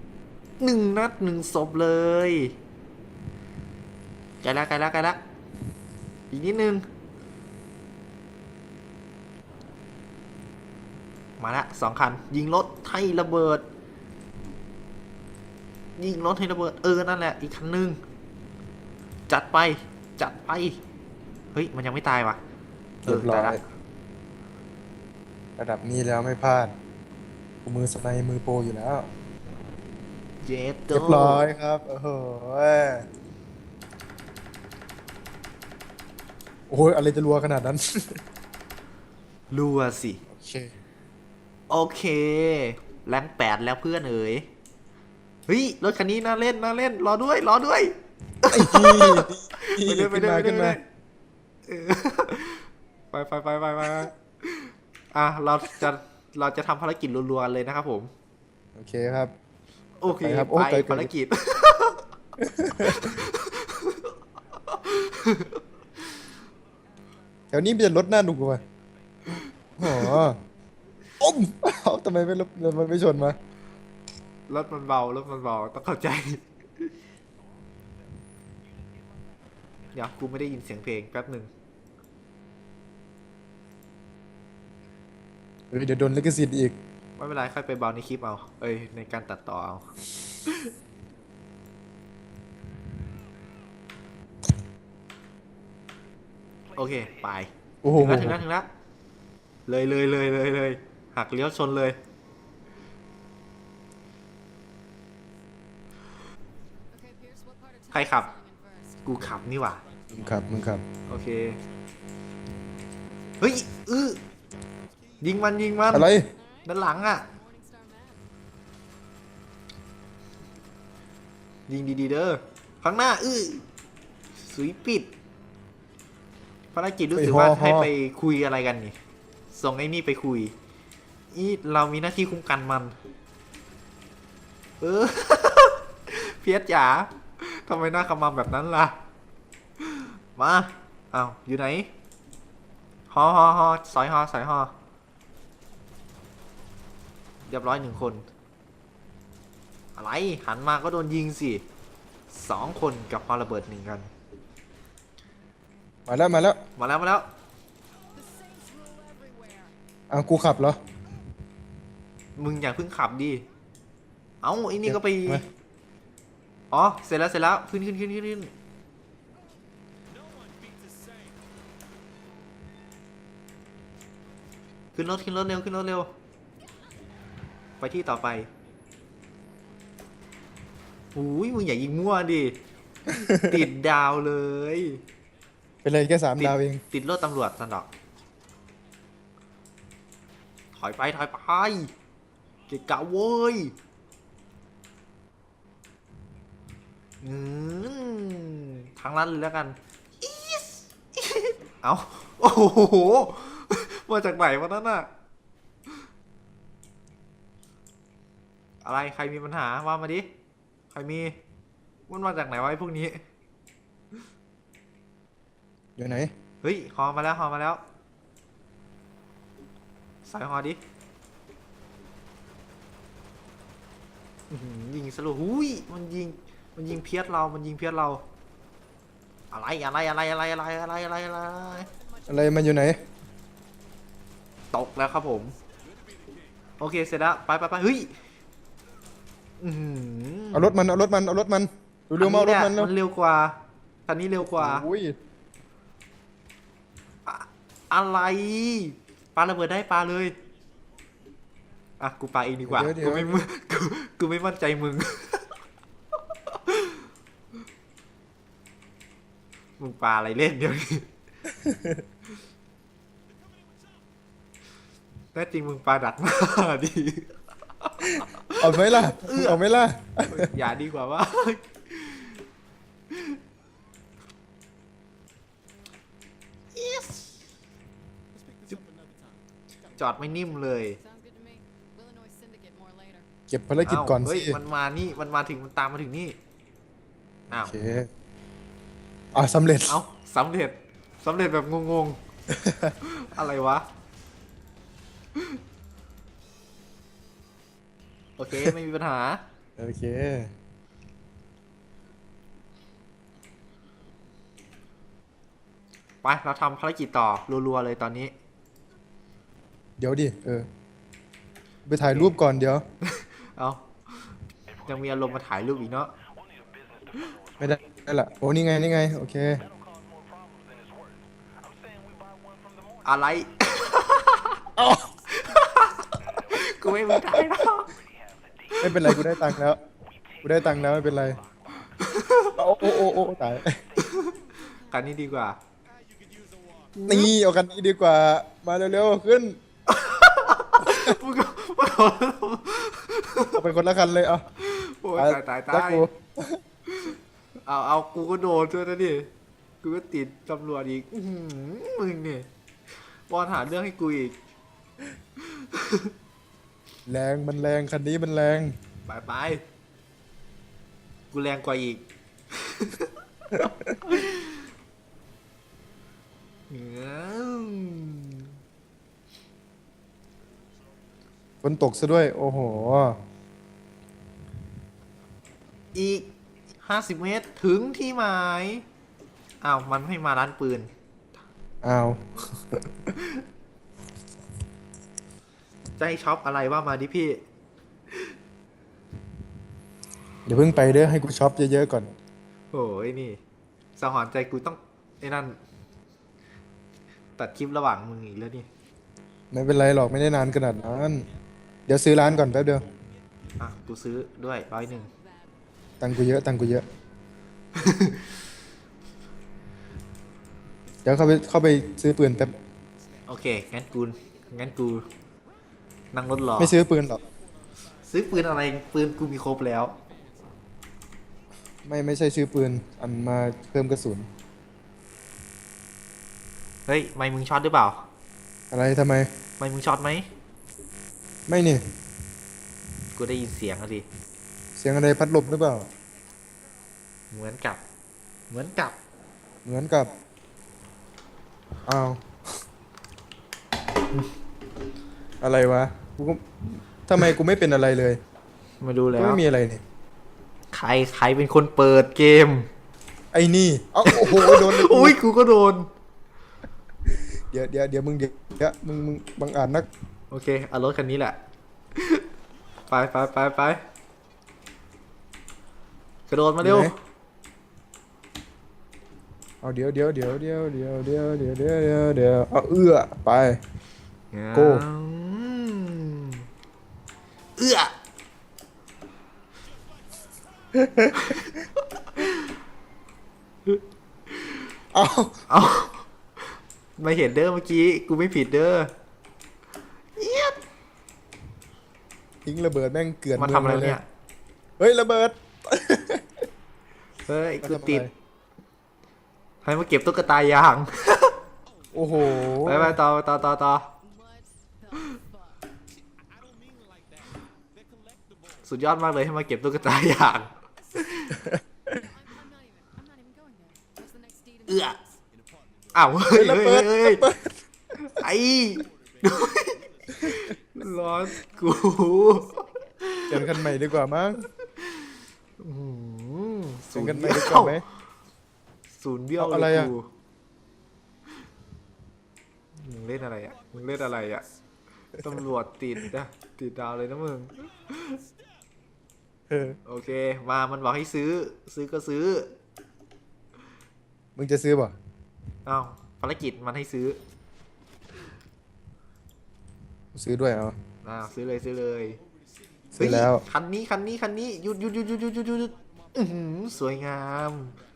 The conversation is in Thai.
หนึ่งนัดหนึ่งศพเลยใกล้แล้วใกล้แล้วใกล้แล้วอีกนิดนึง มาละสองคัน ยิงรถให้ระเบิด ยิงรถให้ระเบิด เออ นั่นแหละ อีกคันหนึ่งจัดไป จัดไป เฮ้ย มันยังไม่ตายวะเอเรีอยบร้อตายยละระดับนี้แล้วไม่พลาด กูมือสไนด์มือโปรอยู่แล้วเจ็ดเรียบร้อยครับ โอ้โหโอ้ยอะไรจะรัวขนาดนั้น รัวสิ โอเค โอเค แรงแปดแล้วเพื่อนเอ๋ย เฮ้ย รถคันนี้น่าเล่นน่าเล่น รอด้วย รอด้วยไอ้ที่นี่ไปด้วยไปขึ้นด้วยมาไปด้ขึ้วนยมาเออไปไปไปไปไปอะ เราจะ เราจะทำภารกิจรัวๆเลยนะครับผม โอเคครับ โอเคไปครับโอ้ไปไกลๆ ภารกิจ แถวนี้มีแต่รถหน้าหนุกว่ะอ๋ออมเอ้าทำไมไม่รถมันไม่ชนมารถมันเบารถมันเบาต้องเข้าใจ เดี๋ยวกูไม่ได้ยินเสียงเพลงแป๊บหนึ่ง เฮ้ยเดี๋ยวโดนลิขสิทธิ์อีก ไม่เป็นไรค่อยไปเบาในคลิปเอา เอ้ยในการตัดต่อเอา โอเค ไป โอ้โห ถึงแล้วถึงแล้วถึงแล้วเลยเลยเลยเลยเลยหักเลี้ยวชนเลย ใครขับ กูขับนี่หว่า มึงขับ มึงขับ โอเค เฮ้ย อื้อ ยิงมันยิงมันอะไร ด้านหลังอะ ยิงดีๆเด้อข้างหน้า อื้อสุยปิดภารกิจรู้สึกว่าไปฮอให้ฮอไปคุยอะไรกันนี่ส่งไอ้นี่ไปคุย อีเรามีหน้าที่คุ้มกันมัน เออ เพียรจ๋าทำไมหน้าขมำแบบนั้นล่ะ มาอ้าวอยู่ไหนฮอฮอฮอสอยฮอสอยฮอ เรียบร้อยหนึ่งคน อะไรหันมาก็โดนยิงสิสองคนกับฮอระเบิดหนึ่งกัน มาแล้วมาแล้วมาแล้วมาแล้วอะกูขับเหรอ มึงอย่าเพิ่งขับดิเอ้าไอ้นี่ก็ไปเดี๋ยวมา อ๋อ เสร็จแล้วเสร็จแล้วขึ้นขึ้นขึ้นขึ้นขึ้นขึ้นรถขึ้นรถเร็วขึ้นรถเร็ว ไปที่ต่อไปหูยมึงอย่ายิงมั่วดิ ติดดาวเลย เป็นไรแค่สามติดดาวเอง ติดรถตำรวจสันดอก ถอยไปถอยไปเกะกะเว้ยอืมทางลัดเลยแล้วกันอีสเอาโอ้โห มาจากไหนวะนั่นน่ะ อะไรใครมีปัญหาว่ามาดิ ใครมี มันมาจากไหนวะไอ้พวกนี้ อยู่ไหน เฮ้ยฮอมาแล้วฮอมาแล้วสายฮอดิอื้อหือยิงสลุหุยมันยิง มันยิงเพียสเรา มันยิงเพียสเรา อะไรอะไรอะไรอะไรอะไรอะไรอะไรอะไรอะไรมันอยู่ไหน ตกแล้วครับผม โอเคเสร็จแล้วไปไปไปเฮ้ย อือหือเอารถมันเอารถมันเอารถมันเร็วๆมาเอารถมันอัเร็วมันเร็วกว่าคันนี้เร็วกว่าโอ้ยอะไรปาระเบิดได้ปาเลย อะกูปาเองดีกว่า กูไม่มึกูกูไม่มั่นใจมึง มึงปาอะไรเล่นเดี๋ยวนี้แน่จริงมึงปาดักหน้าดิ เอาไหมล่ะเอาไหมล่ะ อย่าดีกว่าว่า Yes จอดไม่นิ่มเลย Sounds good to me. Illinois syndicate more later. เก็บภารกิจก่อนเฮ้สิย มันมานี่ มันมาถึง มันตามมาถึงนี่ อ้าวโอเคอะสำเร็จเอ้าสำเร็จสำเร็จแบบงงๆ อะไรวะ โอเค ไม่มีปัญหา โอเค ไป เราทำภารกิจต่อ รัวๆเลยตอนนี้ เดี๋ยวดิ เออ ไปถ่ายรูปก่อนเดี๋ยว เอายังมีอารมณ์มาถ่ายรูปอีกเนาะ ไม่ได้ได้ละโอ้นี่ไง นี่ไง โอเค อะไร กูไม่มีถ่ายหรอก ไม่เป็นไรกูได้ตังค์แล้วกูได้ตังค์แล้วไม่เป็นไรโอ้โอ้โอ้โอ้ตายคันนี้ดีกว่า นี่เอากันนี้ดีกว่า มาเร็วๆขึ้นมึงก็มึงก็เอาไปคนละคันเลยเอาโอ้ยไปตายตายรัตากยกูเอาเอากูก็โดนด้วยนะดิกูก็ติดตำรวจอีก อื้อหือมึงเนี่ยบอลหาเรื่องให้กูอีก แรงมันแรงคันนี้มันแรง ไปไปกูแรงกว่าอีกอืมฝนตกซะด้วย โอ้โห อีกห้าสิบเมตรถึงที่หมาย อ้าว มันไม่มาร้านปืน อ้าว จะให้ช็อปอะไรว่ามาดิพี่ เดี๋ยวเพิ่งไปเด้อให้กูช็อปเยอะๆก่อนโอ้ยนี่สังหรณ์ใจกูต้องไอ้นั่น ตัดคลิประหว่างมึงอีกแล้วนี่ ไม่เป็นไรหรอกไม่ได้นานขนาดนั้น เดี๋ยวซื้อร้านก่อนแป๊บเดียว อะ กูซื้อด้วยร้อยหนึ่ง ตังค์กูเยอะ ตังค์กูเยอะ เดี๋ยวเข้าไปเข้าไปซื้อปืนแป๊บ โอเค งั้นกู งั้นกู นั่งรถรอไม่ซื้อปืนหรอกซื้อปืนอะไรปืนกูมีครบแล้ว ไม่ไม่ใช่ซื้อปืน อันมาเพิ่มกระสุน เฮ้ยไม่มึงช็อตหรือเปล่าอะไรทำไม ไม่มึงช็อตไหมไม่นี่ กูได้ยินเสียงอะดิเสียงอะไรพัดลมหรือเปล่า เหมือนกับ เหมือนกับเหมือนกับอ้าว อะไรวะ กูก็ทำไมกูไม่เป็นอะไรเลยไม่รู้แล้ก็ว ไม่มีอะไรนี่ใครใครเป็นคนเปิดเกม ไอ้นี่เอ้าโอ้โหโดนเลยกูอุ้ยกูก็โดน เดี๋ยวเดี๋ยวเดี๋ยวมึงเดี๋ยวเดี๋ยวมึงมึงบังอาจนักโอเคเอารถคันนี้แหละ ไปไปไปไปกระโดดมาเร็ว ไหนเอาเดี๋ยวเดี๋ยวเดี๋ยวเดี๋ยวเดี๋ยวเดี๋ยวเดี๋ยวเดี๋ยวเดี๋ยวเดี๋ยวเอาเอื้อไปโก้อืม เอื้อเอาเอาไม่เห็นเด้อเมื่อกี้ กูไม่ผิดเด้อทิ้งระเบิดแม่งเกลื่อนมาทำอะไรมืงลเนี่ย เฮ้ยระเบิด เฮ้ยมากูทำอะไรติดให้มาเก็บตุ๊กตายาง โอ้โห ไปไปต่อต่อต่อต่อ สุดยอดมากเลยให้มาเก็บตุ๊กตายาง I'm, I'm not even. I'm not even going there. What's the next deed in เอื้อ the books? อ้าวเฮ้ยระเฮ้ยเบิดเฮ้ยเฮ้ยระเบิดไอ้ร้อนกูเปลี่ยนคันใหม่ดีกว่ามั้งอืมเปลี่ศูยนนกันย์ใหม่เบี้ดียกว่าวไหมศูนย์เบี้ยวเอาเลอะไรยอะกูมึงเล่นอะไรอะมึงเล่นอะไรอะตำรวจติดนะติดดาวเลยนะมึงเออ โอเค มามันบอกให้ซื้อ ซื้อก็ซื้อ มึงจะซื้อป่ะเอ้าภารกิจมันให้ซื้อซื้อด้วยเอาอ้าวซื้อเลยซื้อเลยซื้อแล้ว เฮ้ยคันนี้คันนี้คันนี้หยุดหยุดหยุดหยุดหยุดหยุดหยุดหยุดอื้อหือสวยงาม